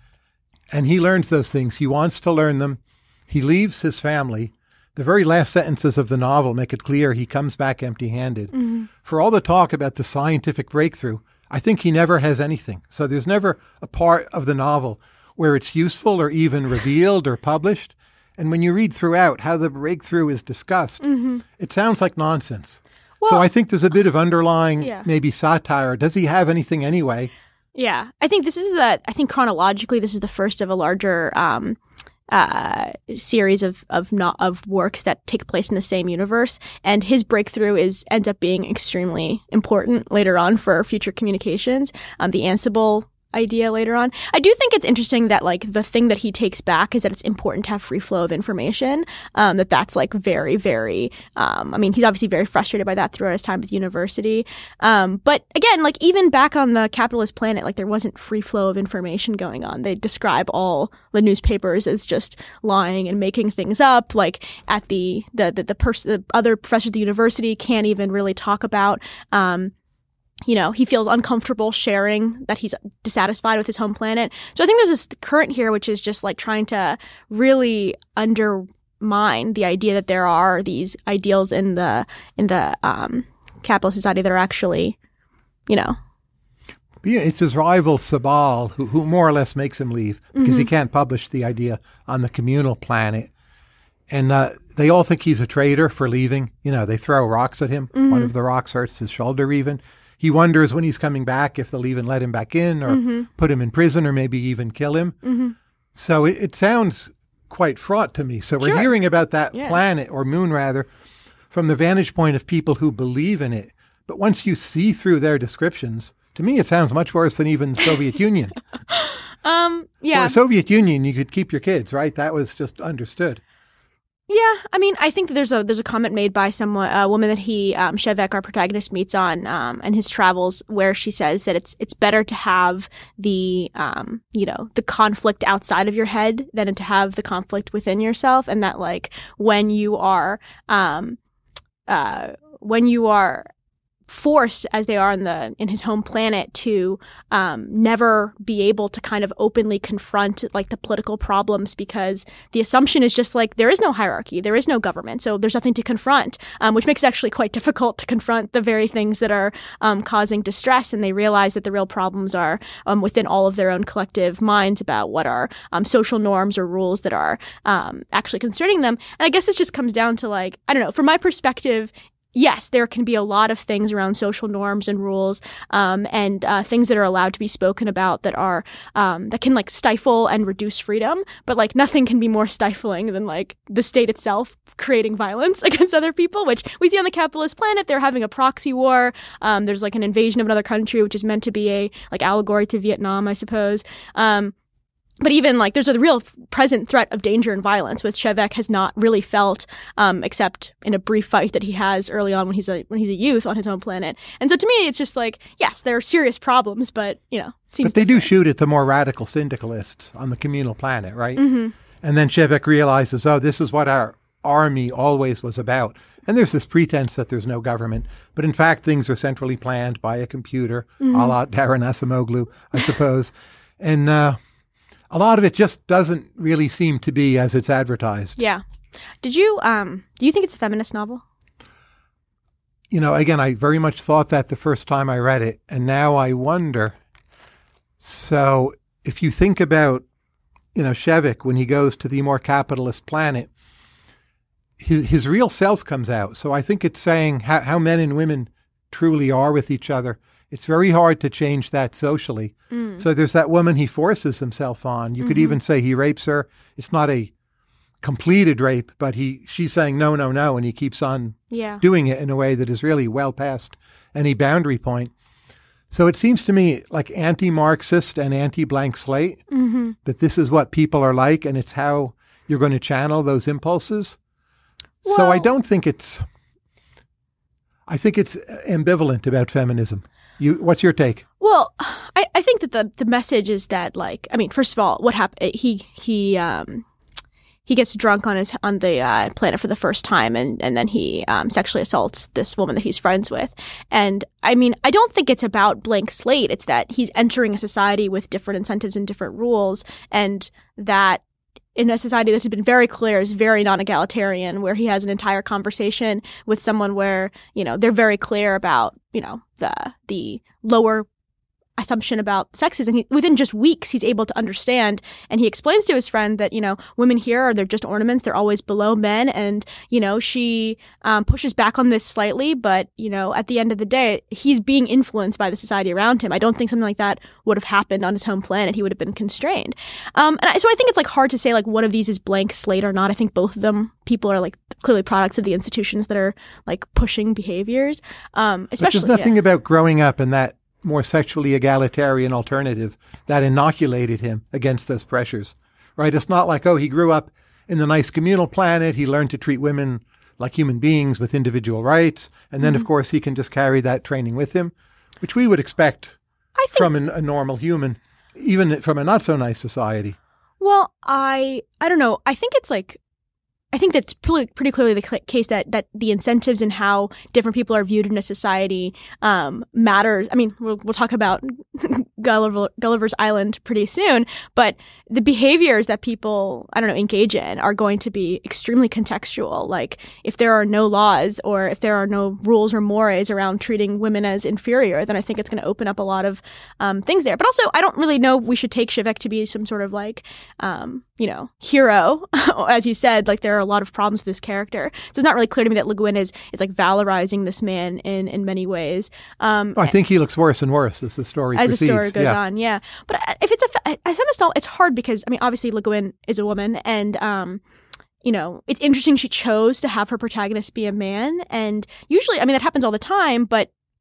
And he learns those things. He wants to learn them. He leaves his family. The very last sentences of the novel make it clear he comes back empty handed. Mm-hmm. For all the talk about the scientific breakthrough, I think he never has anything. So there's never a part of the novel where it's useful or even revealed or published. And when you read throughout how the breakthrough is discussed, mm-hmm. it sounds like nonsense. so I think there's a bit of underlying, Yeah. maybe satire. Does he have anything anyway? Yeah, I think this is the. I think chronologically, this is the first of a larger um, uh, series of of not of works that take place in the same universe. And his breakthrough is ends up being extremely important later on for future communications. Um, the Ansible idea later on. I do think it's interesting that like the thing that he takes back is that it's important to have free flow of information. Um, that that's like very very. Um, I mean, he's obviously very frustrated by that throughout his time at university. Um, but again, like even back on the capitalist planet, like there wasn't free flow of information going on. They describe all the newspapers as just lying and making things up. Like at the the the, the person, the other professors at the university can't even really talk about. Um, you know, he feels uncomfortable sharing that he's dissatisfied with his home planet. So I think there's this current here, which is just like trying to really undermine the idea that there are these ideals in the in the um, capitalist society that are actually, you know, yeah, it's his rival Sabul who, who more or less makes him leave because he can't publish the idea on the communal planet. And uh, they all think he's a traitor for leaving. You know, they throw rocks at him. One of the rocks hurts his shoulder even. He wonders when he's coming back if they'll even let him back in or put him in prison or maybe even kill him. So it, it sounds quite fraught to me. So we're Sure. hearing about that Yeah. planet or moon rather from the vantage point of people who believe in it. But once you see through their descriptions, to me it sounds much worse than even the Soviet Union. um, yeah, For Soviet Union, you could keep your kids, right? That was just understood. Yeah, I mean, I think there's a there's a comment made by someone, a woman that he um, Shevek, our protagonist, meets on um, in his travels, where she says that it's it's better to have the um, you know the conflict outside of your head than to have the conflict within yourself, and that like when you are um, uh, when you are forced as they are in the in his home planet to um, never be able to kind of openly confront like the political problems because the assumption is just like there is no hierarchy there is no government so there's nothing to confront um, which makes it actually quite difficult to confront the very things that are um, causing distress and they realize that the real problems are um, within all of their own collective minds about what are um, social norms or rules that are um, actually concerning them. And i guess it just comes down to like i don't know from my perspective yes, there can be a lot of things around social norms and rules, um, and uh, things that are allowed to be spoken about that are um, that can like stifle and reduce freedom. But like nothing can be more stifling than like the state itself creating violence against other people, which we see on the capitalist planet. They're having a proxy war. Um, there's like an invasion of another country, which is meant to be a like allegory to Vietnam, I suppose. Um, but even like there's a real present threat of danger and violence, which Shevek has not really felt, um, except in a brief fight that he has early on when he's a when he's a youth on his own planet. And so to me, it's just like yes, there are serious problems, but you know, it seems But they do shoot at the more radical syndicalists on the communal planet, right? Mm-hmm. And then Shevek realizes, oh, this is what our army always was about. And there's this pretense that there's no government, but in fact, things are centrally planned by a computer, Mm-hmm. a la Daron Acemoglu, I suppose. and uh, a lot of it just doesn't really seem to be as it's advertised. Yeah. Did you um do you think it's a feminist novel? You know, again, I very much thought that the first time I read it, and now I wonder. So, if you think about, you know, Shevek when he goes to the more capitalist planet, his his real self comes out. So I think it's saying how, how men and women truly are with each other. It's very hard to change that socially. So there's that woman he forces himself on. You could even say he rapes her. It's not a completed rape, but he she's saying no, no, no, and he keeps on Yeah. doing it in a way that is really well past any boundary point. So it seems to me like anti-Marxist and anti-blank slate Mm-hmm. that this is what people are like, and it's how you're going to channel those impulses. so I don't think it's. I think it's ambivalent about feminism. You, what's your take? Well, I, I think that the the message is that like I mean, first of all, what happened? He he um he gets drunk on his on the uh, planet for the first time, and and then he um, sexually assaults this woman that he's friends with. And I mean, I don't think it's about blank slate. It's that he's entering a society with different incentives and different rules, and that in a society that has been very clear is very non-egalitarian where he has an entire conversation with someone where you know they're very clear about you know the the lower assumption about sexes and he, within just weeks he's able to understand and he explains to his friend that you know women here are they're just ornaments they're always below men and you know she um, pushes back on this slightly but you know at the end of the day he's being influenced by the society around him. I don't think something like that would have happened on his home planet. He would have been constrained. Um, and I, so i think it's like hard to say like one of these is blank slate or not. I think both of them people are like clearly products of the institutions that are like pushing behaviors. Um, But especially there's nothing about growing up in that more sexually egalitarian alternative that inoculated him against those pressures, right? It's not like, oh, he grew up in the nice communal planet. He learned to treat women like human beings with individual rights. And then, of mm-hmm. course, he can just carry that training with him, which we would expect I think from an, a normal human, even from a not so nice society. Well, I I don't know. I think it's like I think that's pretty, clearly the case that that the incentives and how different people are viewed in a society um, matters. I mean, we'll, we'll talk about Gulliver, Gulliver's Island pretty soon, but the behaviors that people I don't know engage in are going to be extremely contextual. Like if there are no laws or if there are no rules or mores around treating women as inferior, then I think it's going to open up a lot of um, things there. But also, I don't really know if we should take Shevek to be some sort of like um, you know hero, as you said. Like there are a lot of problems with this character, so it's not really clear to me that Le Guin is is like valorizing this man in in many ways. Um, I think he looks worse and worse as the story as the story goes yeah. on. Yeah, but uh, if it's a, a feminist novel, it's hard because I mean, obviously, Le Guin is a woman, and um, you know, it's interesting she chose to have her protagonist be a man, and usually, I mean, that happens all the time, but.